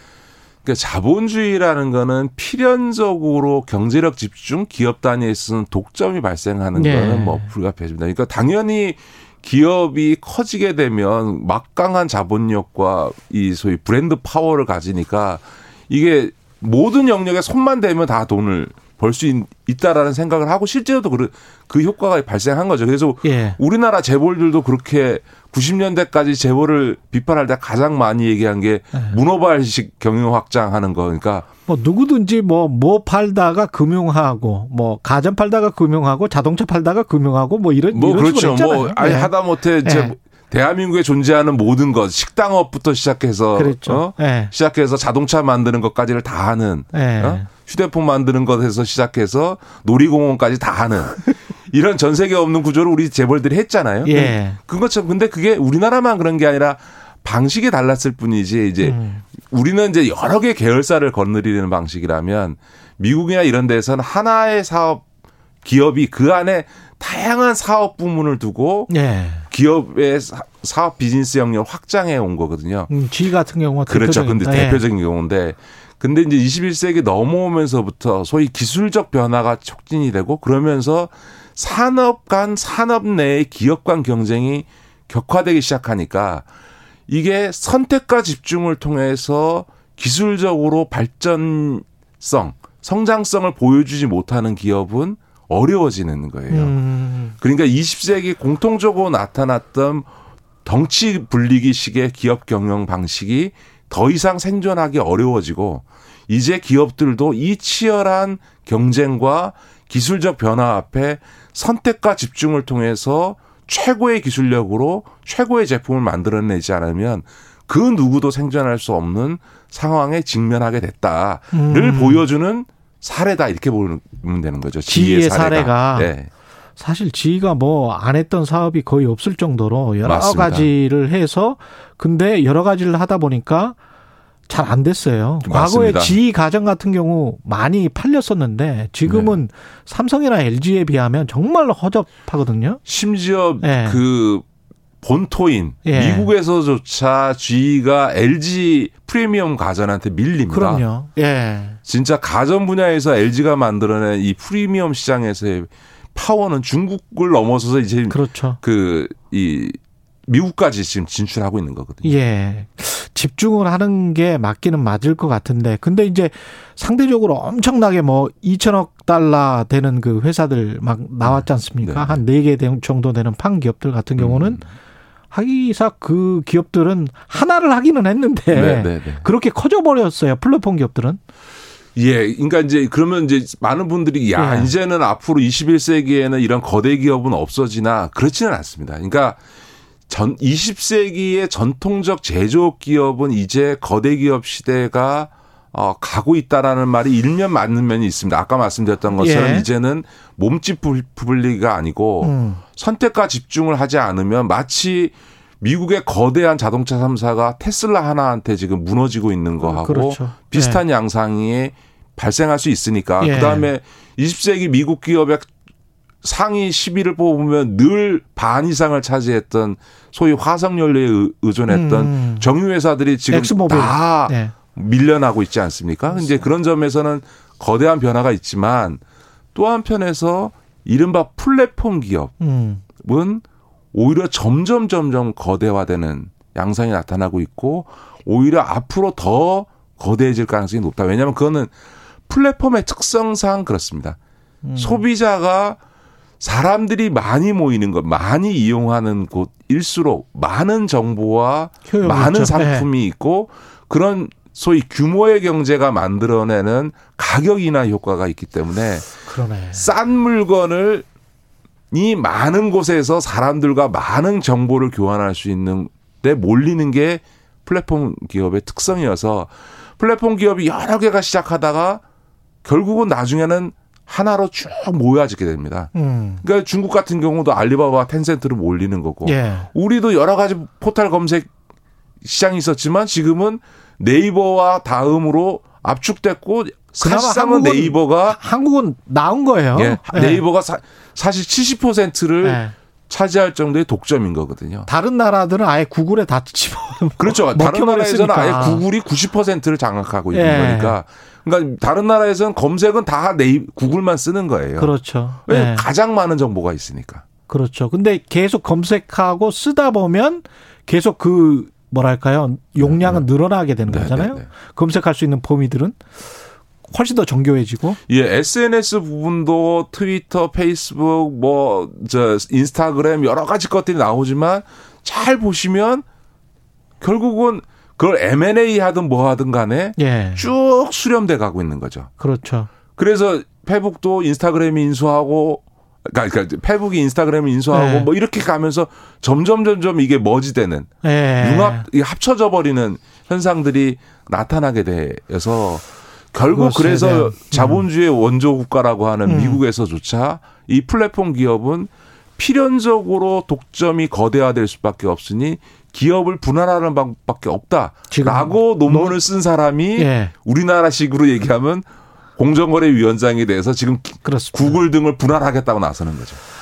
그러니까 자본주의라는 거는 필연적으로 경제력 집중, 기업 단위에 있어서는 독점이 발생하는 네. 거는 뭐 불가피합니다. 그러니까 당연히 기업이 커지게 되면 막강한 자본력과 이 소위 브랜드 파워를 가지니까 이게 모든 영역에 손만 대면 다 돈을 벌 수 있다라는 생각을 하고 실제로도 그, 그 효과가 발생한 거죠. 그래서 예. 우리나라 재벌들도 그렇게 90년대까지 재벌을 비판할 때 가장 많이 얘기한 게 네. 문어발식 경영 확장하는 거. 그러니까 뭐 누구든지 뭐뭐 팔다가 금융하고 뭐 가전 팔다가 금융하고 자동차 팔다가 금융하고 뭐 이런 뭐 이런 그렇죠. 뭐 아니 예. 하다못해 예. 이제 대한민국에 존재하는 모든 것 식당업부터 시작해서 그랬죠. 어? 예. 시작해서 자동차 만드는 것까지를 다 하는 예. 어? 휴대폰 만드는 것에서 시작해서 놀이공원까지 다 하는 이런 전 세계 없는 구조를 우리 재벌들이 했잖아요. 예. 그것처럼 근데 그게 우리나라만 그런 게 아니라 방식이 달랐을 뿐이지 이제 음. 우리는 이제 여러 개 계열사를 건드리는 방식이라면 미국이나 이런 데서는 하나의 사업 기업이 그 안에 다양한 사업 부문을 두고 예. 기업의 사- 사업 비즈니스 영역을 확장해 온 거거든요. 음, G 같은 경우가 그렇죠. 근데 대표적인- 예. 대표적인 경우인데 근데 이제 21세기 넘어오면서부터 소위 기술적 변화가 촉진이 되고 그러면서 산업 간 산업 내의 기업 간 경쟁이 격화되기 시작하니까 이게 선택과 집중을 통해서 기술적으로 발전성, 성장성을 보여주지 못하는 기업은 어려워지는 거예요. 음. 그러니까 20세기 공통적으로 나타났던 덩치 불리기식의 기업 경영 방식이 더 이상 생존하기 어려워지고 이제 기업들도 이 치열한 경쟁과 기술적 변화 앞에 선택과 집중을 통해서 최고의 기술력으로 최고의 제품을 만들어내지 않으면 그 누구도 생존할 수 없는 상황에 직면하게 됐다를 음. 보여주는 사례다 이렇게 보면 되는 거죠. 지혜의 지혜의 사례가. 네. 사실 지가 뭐 안 했던 사업이 거의 없을 정도로 여러 맞습니다. 가지를 해서 근데 여러 가지를 하다 보니까 잘 안 됐어요. 과거에 맞습니다. 지 가전 같은 경우 많이 팔렸었는데 지금은 네. 삼성이나 LG에 비하면 정말로 허접하거든요. 심지어 예. 그 본토인 예. 미국에서조차 G가 LG 프리미엄 가전한테 밀립니다. 그럼요. 예. 진짜 가전 분야에서 LG가 만들어낸 이 프리미엄 시장에서의 파워는 중국을 넘어서서 이제 그렇죠. 그이 미국까지 지금 진출하고 있는 거거든요. 예. 집중을 하는 게 맞기는 맞을 것 같은데. 근데 이제 상대적으로 엄청나게 뭐 2천억 달러 되는 그 회사들 막 나왔지 않습니까? 네. 한 4개 정도 되는 판 기업들 같은 경우는 음. 하기사 그 기업들은 하나를 하기는 했는데 네, 네, 네. 그렇게 커져버렸어요. 플랫폼 기업들은. 예, 그러니까 이제 그러면 이제 많은 분들이 야 예. 이제는 앞으로 21세기에는 이런 거대 기업은 없어지나 그렇지는 않습니다. 그러니까 전 20세기의 전통적 제조업 기업은 이제 거대 기업 시대가 어, 가고 있다라는 말이 일면 맞는 면이 있습니다. 아까 말씀드렸던 것처럼 예. 이제는 몸집 부- 부분리가 아니고 음. 선택과 집중을 하지 않으면 마치 미국의 거대한 자동차 3사가 테슬라 하나한테 지금 무너지고 있는 거하고 그렇죠. 비슷한 양상이 발생할 수 있으니까 예. 그다음에 20세기 미국 기업의 상위 10위를 뽑으면 늘 반 이상을 차지했던 소위 화석 연료에 의- 의존했던 음. 정유 회사들이 지금 엑스모빌. 다 네. 밀려나고 있지 않습니까? 이제 그런 점에서는 거대한 변화가 있지만 또 한편에서 이른바 플랫폼 기업은 음. 오히려 점점 점점 거대화되는 양상이 나타나고 있고 오히려 앞으로 더 거대해질 가능성이 높다. 왜냐하면 그거는 플랫폼의 특성상 그렇습니다. 음. 소비자가 사람들이 많이 모이는 것, 많이 이용하는 곳일수록 많은 정보와 많은 있죠. 상품이 있고 그런 소위 규모의 경제가 만들어내는 가격 인하 효과가 있기 때문에 그러네. 싼 물건을 이 많은 곳에서 사람들과 많은 정보를 교환할 수 있는 데 몰리는 게 플랫폼 기업의 특성이어서 플랫폼 기업이 여러 개가 시작하다가 결국은 나중에는 하나로 쭉 모여지게 됩니다. 음. 그러니까 중국 같은 경우도 알리바바, 텐센트로 몰리는 거고 예. 우리도 여러 가지 포털 검색 시장이 있었지만 지금은 네이버와 다음으로 압축됐고 사실상은 한국은 네이버가 한국은 나온 거예요. 예, 예. 네이버가 사, 사실 70%를 예. 차지할 정도의 독점인 거거든요. 다른 나라들은 아예 구글에 다 집어 그렇죠. 다른 나라에서는. 아예 구글이 90%를 장악하고 있는 예. 거니까. 그러니까 다른 나라에서는 검색은 다 네이 구글만 쓰는 거예요. 그렇죠. 예. 가장 많은 정보가 있으니까. 그렇죠. 근데 계속 검색하고 쓰다 보면 계속 그 뭐랄까요 용량은 늘어나게 되는 네, 거잖아요. 네, 네. 검색할 수 있는 범위들은 훨씬 더 정교해지고. 예, SNS 부분도 트위터, 페이스북, 뭐, 저, 인스타그램 여러 가지 것들이 나오지만 잘 보시면 결국은 그걸 M&A 하든 뭐 하든 간에 예. 쭉 수렴돼 가고 있는 거죠. 그렇죠. 그래서 페북도 인스타그램이 인수하고 그러니까 그러니까 페북이 인스타그램을 인수하고 네. 뭐 이렇게 가면서 점점 점점 이게 머지되는 예. 융합 합쳐져 버리는 현상들이 나타나게 돼서 결국 그래서 음. 자본주의 원조 국가라고 하는 음. 미국에서조차 이 플랫폼 기업은 필연적으로 독점이 거대화될 수밖에 없으니 기업을 분할하는 방법밖에 없다라고 논문을 쓴 사람이 예. 우리나라식으로 얘기하면 공정거래위원장에 대해서 지금 그렇습니다. 구글 등을 분할하겠다고 나서는 거죠.